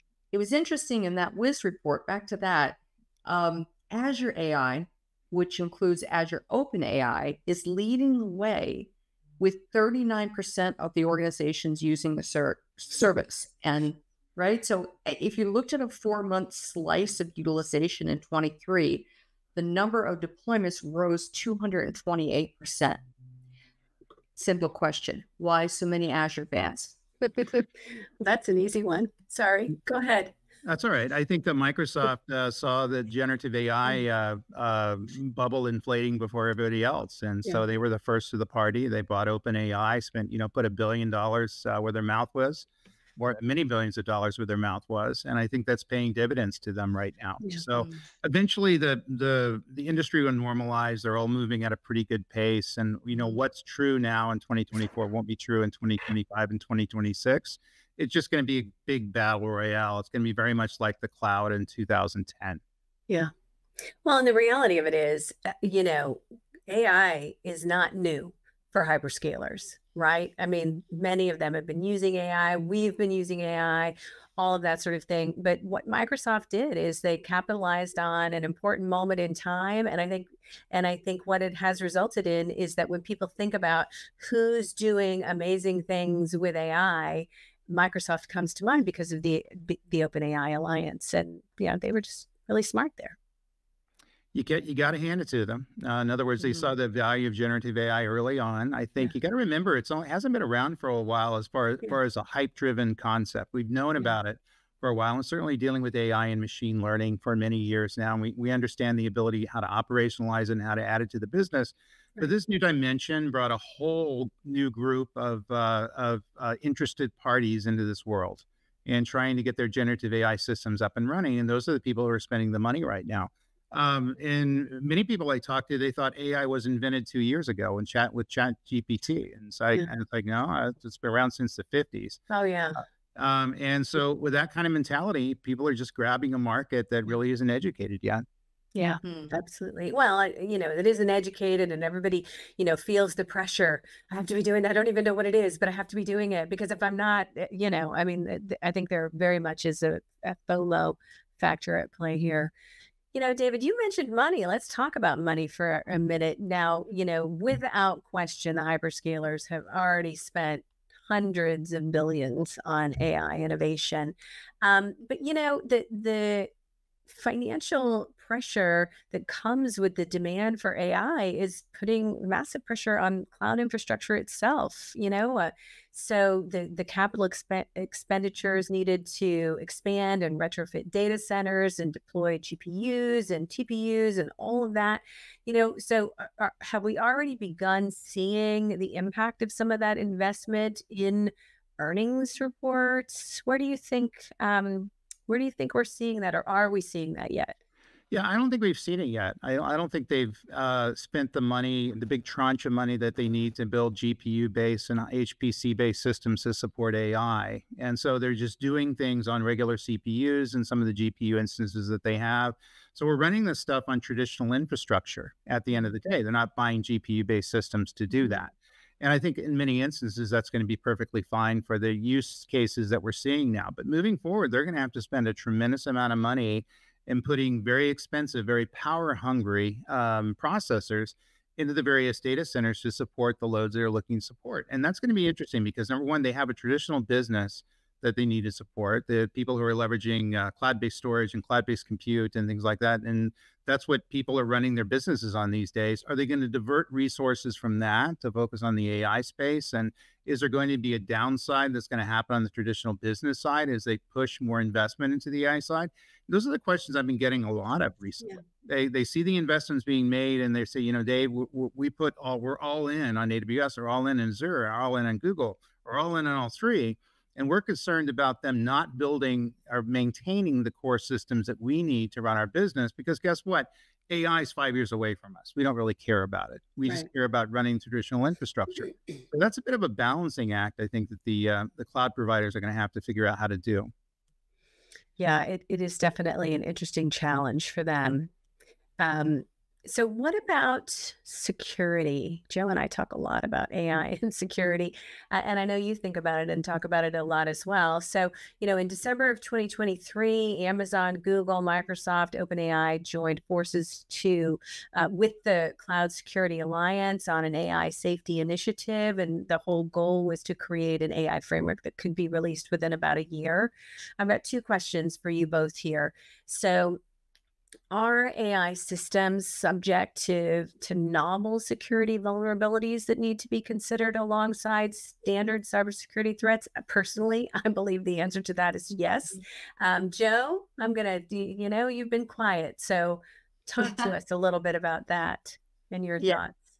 it was interesting in that Wiz report. Back to that, um, Azure AI, which includes Azure Open AI, is leading the way with 39% of the organizations using the ser- service. And right, so if you looked at a four month slice of utilization in 23 the number of deployments rose 228%. Simple question Why so many Azure fans? That's an easy one. Sorry. Go ahead. That's all right. I think that Microsoft uh, saw the generative AI mm. uh, uh, bubble inflating before everybody else, and yeah. so they were the first to the party. They bought OpenAI, spent you know put a billion dollars uh, where their mouth was, more many billions of dollars where their mouth was and i think that's paying dividends to them right now. Yeah. so eventually the the the industry will normalize. They're all moving at a pretty good pace and you know what's true now in 2024 won't be true in 2025 and 2026 it's just going to be a big battle royale. It's going to be very much like the cloud in 2010 yeah. Well and the reality of it is uh, you know ai is not new for hyperscalers right? I mean, mm-hmm. many of them have been using AI. We've been using AI, all of that sort of thing. But what Microsoft did is they capitalized on an important moment in time. And I think, and I think what it has resulted in is that when people think about who's doing amazing things with AI, Microsoft comes to mind because of the the Open AI Alliance. And yeah, you know, they were just really smart there you get you got to hand it to them. Uh, in other words, they mm-hmm. saw the value of generative AI early on. I think yeah. you got to remember it's only hasn't been around for a while as far as yeah. far as a hype driven concept. We've known yeah. about it for a while, and certainly dealing with AI and machine learning for many years now. And we we understand the ability how to operationalize it and how to add it to the business. Right. But this new dimension brought a whole new group of uh, of uh, interested parties into this world and trying to get their generative AI systems up and running. And those are the people who are spending the money right now. Um, and many people I talked to, they thought AI was invented two years ago and chat with Chat GPT. And so I, yeah. and it's like, no, it's been around since the 50s. Oh, yeah. Uh, um, and so with that kind of mentality, people are just grabbing a market that really isn't educated yet. Yeah, mm-hmm. absolutely. Well, you know, it isn't educated and everybody, you know, feels the pressure. I have to be doing that. I don't even know what it is, but I have to be doing it because if I'm not, eh, you know, I mean, I think there very much is a, a FOMO factor at play here. You know, David, you mentioned money. Let's talk about money for a minute. Now, you know, without question, the hyperscalers have already spent hundreds of billions on AI innovation. Um, but you know, the the financial pressure that comes with the demand for AI is putting massive pressure on cloud infrastructure itself. You know, uh, so the the capital exp- expenditures needed to expand and retrofit data centers and deploy GPUs and TPUs and all of that. You know, so are, uh, uh, have we already begun seeing the impact of some of that investment in earnings reports? Where do you think? Um, where do you think we're seeing that, or are we seeing that yet? Yeah, I don't think we've seen it yet. I, I don't think they've uh, spent the money, the big tranche of money that they need to build GPU based and HPC based systems to support AI. And so they're just doing things on regular CPUs and some of the GPU instances that they have. So we're running this stuff on traditional infrastructure at the end of the day. They're not buying GPU based systems to do that. And I think in many instances, that's going to be perfectly fine for the use cases that we're seeing now. But moving forward, they're going to have to spend a tremendous amount of money and putting very expensive, very power hungry um, processors into the various data centers to support the loads they're looking to support. And that's going to be interesting because number one, they have a traditional business that they need to support, the people who are leveraging uh, cloud based storage and cloud based compute and things like that. And that's what people are running their businesses on these days. Are they going to divert resources from that to focus on the AI space? And is there going to be a downside that's going to happen on the traditional business side as they push more investment into the AI side? Those are the questions I've been getting a lot of recently. Yeah. They they see the investments being made and they say, you know, Dave, we, we put all we're all in on AWS, or all in on Azure, or all in on Google, or all in on all three and we're concerned about them not building or maintaining the core systems that we need to run our business because guess what? AI is five years away from us. We don't really care about it. We right. just care about running traditional infrastructure. So that's a bit of a balancing act, I think, that the uh, the cloud providers are going to have to figure out how to do. Yeah, it, it is definitely an interesting challenge for them. Um, so, what about security? Jo and I talk a lot about AI and security, uh, and I know you think about it and talk about it a lot as well. So, you know, in December of 2023, Amazon, Google, Microsoft, OpenAI joined forces to uh, with the Cloud Security Alliance on an AI safety initiative, and the whole goal was to create an AI framework that could be released within about a year. I've got two questions for you both here. So, are AI systems subject to, to novel security vulnerabilities that need to be considered alongside standard cybersecurity threats? Uh, personally, I believe the answer to that is yes. Mm-hmm. Um, Jo, I'm going to, you know, you've been quiet. So talk to us a little bit about that and your yeah. thoughts.